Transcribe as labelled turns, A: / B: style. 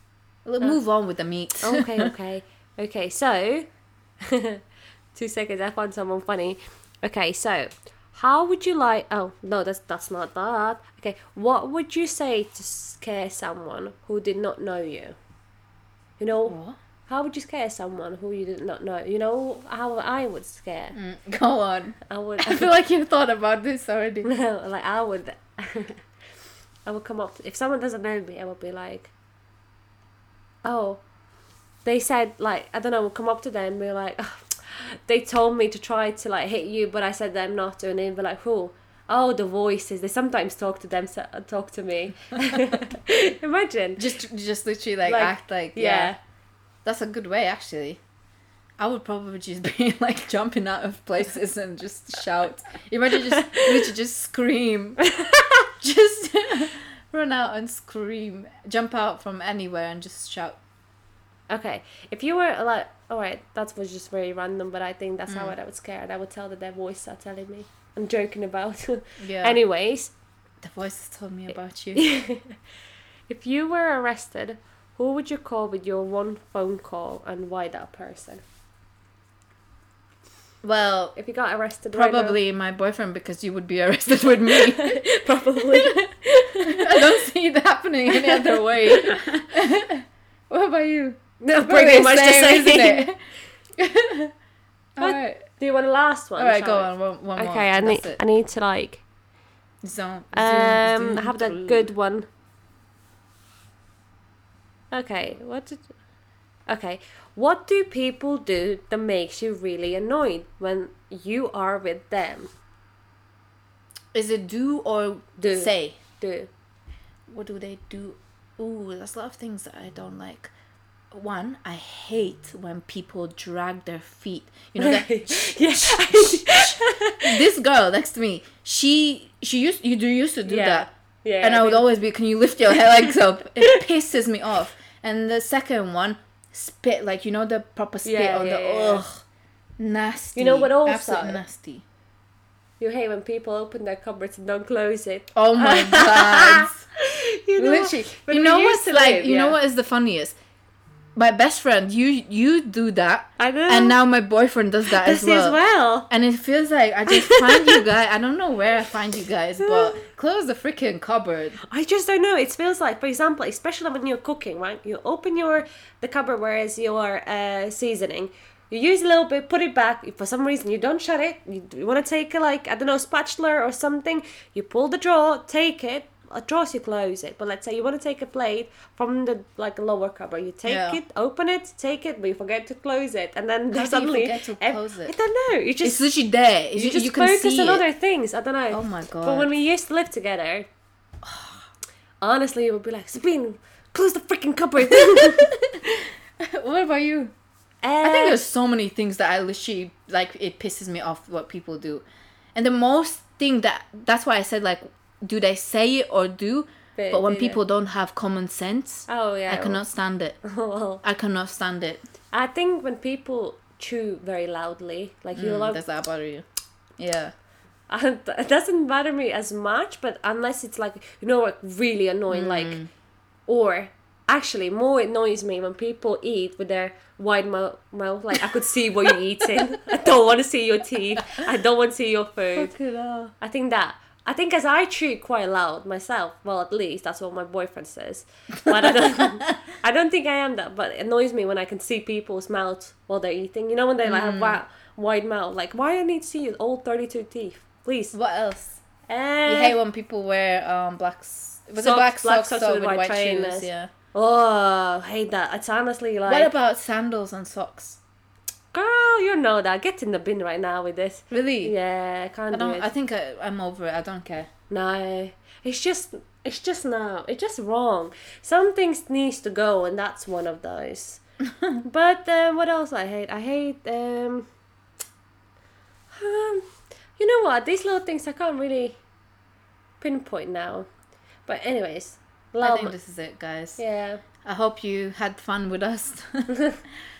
A: Let's move on with the meat.
B: okay, okay, okay. So, two seconds. I found someone funny. Okay, so how would you like? Oh no, that's that's not that. Okay, what would you say to scare someone who did not know you? You know,
A: What?
B: how would you scare someone who you did not know? You know how I would scare.
A: Mm, Go on.
B: I would.
A: I feel like you've thought about this already.
B: No, like I would, I would come up if someone doesn't know me. I would be like, oh, they said like I don't know. We'll come up to them and be like, "Oh." they told me to try to like hit you, but I said that I'm not, and they'd be like, who? Oh, the voices. They sometimes talk to them, so- talk to me. Imagine.
A: Just, just literally like,
B: Like,
A: act like yeah.
B: yeah.
A: That's a good way actually. I would probably just be like jumping out of places and just shout. Imagine just literally just scream, just run out and scream, jump out from anywhere and just shout.
B: Okay, if you were like, all right, that was just very random, but I think that's how I would scare, and I would tell that their voices are telling me. I'm joking about.
A: Yeah.
B: Anyways,
A: the voices told me about you.
B: If you were arrested, who would you call with your one phone call and why that person?
A: Well,
B: If you got arrested, right now-
A: probably my boyfriend because you would be arrested with me.
B: probably.
A: I don't see it happening any other way. what about you?
B: no,
A: Very
B: pretty much the same.
A: isn't it? All right,
B: Do you want a last one?
A: all right, go
B: Charlotte?
A: on. One, one more.
B: Okay, I need
A: That's it.
B: I need to like
A: Zone.
B: um have that good one. Okay, what did? Okay, what do people do that makes you really annoyed when you are with them?
A: Is it do or
B: Do.
A: say?
B: Do
A: What do they do? Ooh, there's a lot of things that I don't like. One, I hate when people drag their feet. You know that this girl next to me, she she used you do used to do
B: Yeah.
A: that.
B: yeah,
A: and I would
B: think-
A: always be, can you lift your legs up? It pisses me off. And the second one, spit like you know the proper spit
B: Yeah,
A: on
B: yeah,
A: the
B: yeah.
A: ugh, nasty.
B: You know what also-
A: Absolute nasty.
B: You hate when people open their cupboards and don't close it.
A: Oh my god!
B: You
A: Literally,
B: when
A: you
B: we
A: know
B: used
A: what's
B: to
A: like?
B: live,
A: you know
B: yeah.
A: what is the funniest? My best friend, you you do that,
B: I know.
A: and now my boyfriend does that
B: this
A: as well.
B: as well.
A: And it feels like I just find you guys. I don't know where I find you guys, but close the freaking cupboard.
B: I just don't know. It feels like, for example, especially when you're cooking, right? You open your the cupboard where is your uh, seasoning. You use a little bit, put it back. If for some reason you don't shut it, you, you want to take a like I don't know spatula or something. You pull the drawer, take it. A drawer, you close it. But let's say you want to take a plate from the like lower cupboard. You take
A: Yeah.
B: it, open it, take it, but you forget to close it, and then
A: do you
B: suddenly
A: forget to
B: ev-
A: close it?
B: I don't know. You just
A: it's literally there.
B: you,
A: You,
B: just
A: you can
B: focus
A: see
B: on
A: it.
B: other things. I don't know.
A: Oh my god.
B: But when we used to live together, honestly, it would be like Sabine, close the freaking cupboard.
A: what about you? I think there's so many things that I literally like. It pisses me off what people do, and the most thing that that's why I said like, do they say it or do?
B: They-
A: but when
B: they
A: people don't have common sense,
B: Oh yeah.
A: I cannot stand it.
B: Well,
A: I cannot stand it.
B: I think when people chew very loudly, like you
A: Mm,
B: love,
A: does that bother you? Yeah.
B: it doesn't bother me as much. But unless it's like you know what, really annoying,
A: Mm.
B: like, or actually more annoys me when people eat with their wide mou- mouth. Like I could see what you're eating. I don't want to see your teeth. I don't want to see your food. I think that I think as I chew quite loud myself. Well, at least that's what my boyfriend says. But I don't, I don't think I am that. But it annoys me when I can see people's mouths while they're eating. You know when they like
A: Mm.
B: have wide, wide mouth. Like why I need to see all thirty two teeth, please.
A: What else?
B: Eh,
A: You hate when people wear um black s- was it
B: Socks-
A: black
B: black
A: socks, or with white, shoes?
B: trainers.
A: Yeah.
B: oh, hate that. It's honestly like,
A: what about sandals and socks?
B: girl, you know that. Get in the bin right now with this.
A: Really?
B: Yeah, I can't
A: I
B: do
A: don't.
B: it.
A: I think I, I'm over it. I don't care.
B: No, it's just it's just no, it's just wrong. Some things needs to go, and that's one of those. but um, what else I hate? I hate um, um, you know what? These little things I can't really pinpoint now. But anyways,
A: I
B: love.
A: think this is it, guys.
B: yeah,
A: I hope you had fun with us.